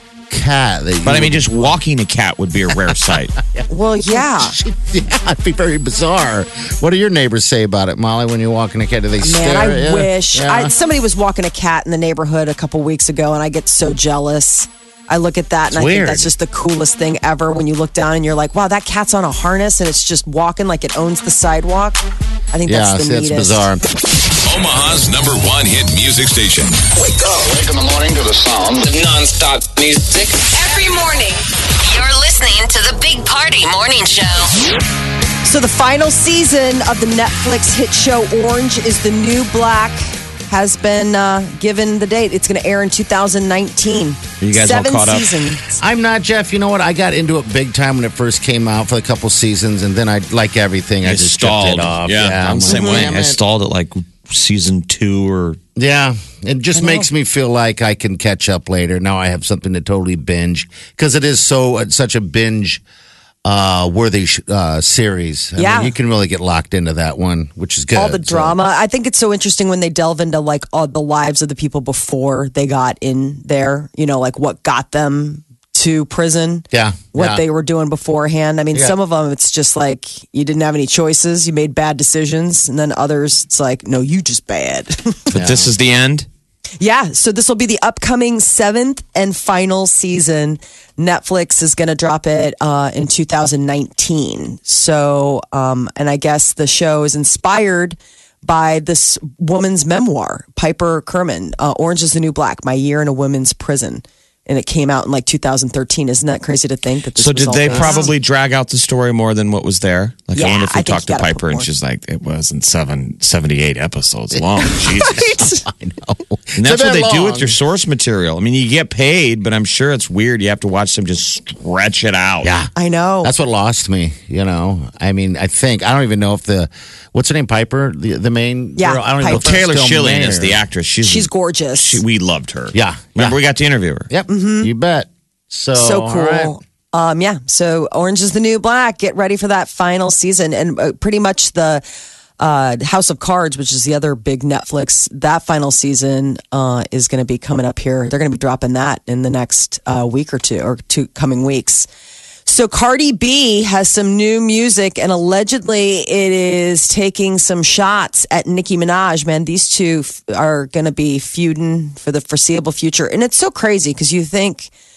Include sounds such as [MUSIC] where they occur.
Cat. that you But I mean, just walking a cat would be a rare sight. [LAUGHS] Well, yeah. [LAUGHS] yeah, it'd be very bizarre. What do your neighbors say about it, Molly? When you're walking a cat, do they Man, stare? I at you? wish Yeah. I, somebody was walking a cat in the neighborhood a couple weeks ago, and I get so jealous. I look at that and I weird. think that's just the coolest thing ever. When you look down and you're like, "Wow, that cat's on a harness and it's just walking like it owns the sidewalk." I think yeah, that's the see, that's neatest. bizarre. Omaha's number one hit music station. Wake up. Wake in the morning to the sound of non-stop music. Every morning, you're listening to the Big Party Morning Show. So the final season of the Netflix hit show Orange is the New Black has been uh, given the date. It's going to air in 2019. Are you guys all caught up? seasons. I'm not Jeff. You know what? I got into it big time when it first came out for a couple seasons, and then I like everything. I I just stalled. it off. Yeah, I'm the like, same way. damn I it. stalled at like season two or Yeah, it just makes me feel like I can catch up later. Now I have something to totally binge because it is so uh, such a binge uh, worthy sh- uh, series. I Yeah. mean, you can really get locked into that one, which is good. all the So- drama. I think it's so interesting when they delve into like all the lives of the people before they got in there. You know, like what got them to prison. Yeah, What yeah. they were doing beforehand. I mean, Yeah. some of them, it's just like you didn't have any choices. You made bad decisions. And then others, it's like, no, you just bad. [LAUGHS] But this is the end. Yeah. So this will be the upcoming seventh and final season. Netflix is going to drop it uh, in 2019. So, um, and I guess the show is inspired by this woman's memoir, Piper Kerman, uh, Orange is the New Black, My Year in a Women's Prison. And it came out in like 2013. Isn't that crazy to think that this So was did all they based? probably drag out the story more than what was there? Like Yeah, I wonder if we think talked to Piper and she's like, it wasn't seven, 78 episodes long. [LAUGHS] Jesus. [LAUGHS] I know. And that's It's what they bit do with your source material. I mean, you get paid, but I'm sure it's weird. You have to watch them just stretch it out. Yeah. I know. That's what lost me, you know. I mean, I think I don't even know if the what's her name, Piper, the the main Yeah, girl. I don't even know if Taylor Schilling is the actress. She's She's gorgeous. She, we loved her. Yeah, Remember, yeah. we got to interview her. Yep, you bet. So so cool. right. Um, yeah. So Orange is the New Black. Get ready for that final season, and uh, pretty much the uh, House of Cards, which is the other big Netflix. That final season uh, is going to be coming up here. They're going to be dropping that in the next uh, week or two, or two coming weeks. So Cardi B has some new music, and allegedly it is taking some shots at Nicki Minaj. Man, these two f- are going to be feuding for the foreseeable future, and it's so crazy because you think